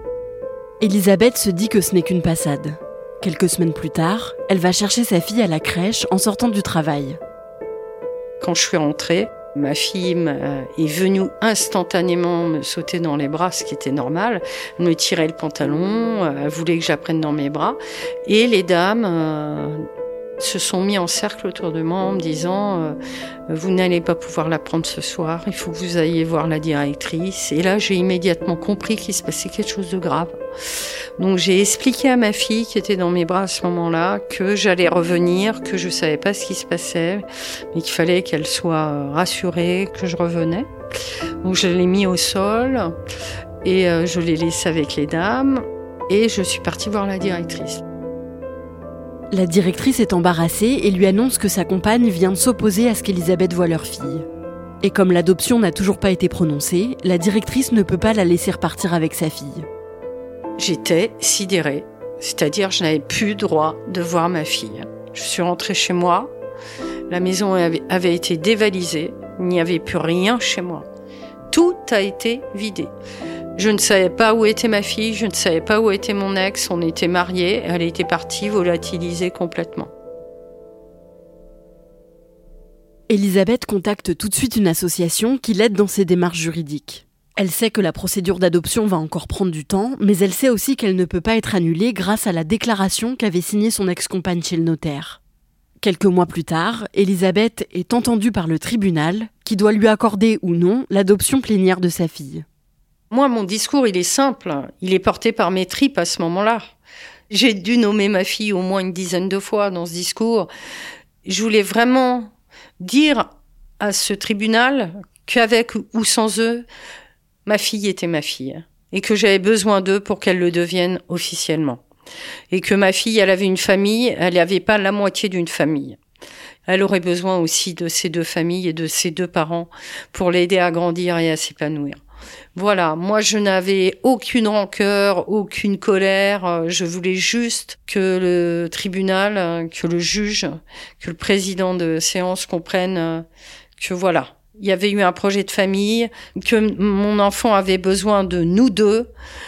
Elisabeth se dit que ce n'est qu'une passade. Quelques semaines plus tard, elle va chercher sa fille à la crèche en sortant du travail. Quand je suis rentrée, ma fille est venue instantanément me sauter dans les bras, ce qui était normal. Elle me tirait le pantalon, elle voulait que j'apprenne dans mes bras. Et les dames euh, se sont mis en cercle autour de moi en me disant euh, vous n'allez pas pouvoir la prendre ce soir, il faut que vous ayez voir la directrice. Et là, j'ai immédiatement compris qu'il se passait quelque chose de grave. Donc j'ai expliqué à ma fille qui était dans mes bras à ce moment-là que j'allais revenir, que je savais pas ce qui se passait, mais qu'il fallait qu'elle soit rassurée que je revenais. Donc je l'ai mis au sol et euh, je l'ai laissé avec les dames et je suis partie voir la directrice. La directrice est embarrassée et lui annonce que sa compagne vient de s'opposer à ce qu'Elisabeth voit leur fille. Et comme l'adoption n'a toujours pas été prononcée, la directrice ne peut pas la laisser repartir avec sa fille. J'étais sidérée, c'est-à-dire je n'avais plus droit de voir ma fille. Je suis rentrée chez moi, la maison avait été dévalisée, il n'y avait plus rien chez moi. Tout a été vidé. Je ne savais pas où était ma fille, je ne savais pas où était mon ex, on était mariés, elle était partie volatilisée complètement. Elisabeth contacte tout de suite une association qui l'aide dans ses démarches juridiques. Elle sait que la procédure d'adoption va encore prendre du temps, mais elle sait aussi qu'elle ne peut pas être annulée grâce à la déclaration qu'avait signée son ex-compagne chez le notaire. Quelques mois plus tard, Elisabeth est entendue par le tribunal qui doit lui accorder ou non l'adoption plénière de sa fille. Moi, mon discours, il est simple. Il est porté par mes tripes à ce moment-là. J'ai dû nommer ma fille au moins une dizaine de fois dans ce discours. Je voulais vraiment dire à ce tribunal qu'avec ou sans eux, ma fille était ma fille et que j'avais besoin d'eux pour qu'elle le devienne officiellement. Et que ma fille, elle avait une famille, elle n'avait pas la moitié d'une famille. Elle aurait besoin aussi de ses deux familles et de ses deux parents pour l'aider à grandir et à s'épanouir. Voilà, moi je n'avais aucune rancœur, aucune colère, euh, je voulais juste que le tribunal, euh, que le juge, que le président de séance comprenne euh, que voilà, il y avait eu un projet de famille, que mon enfant avait besoin de nous deux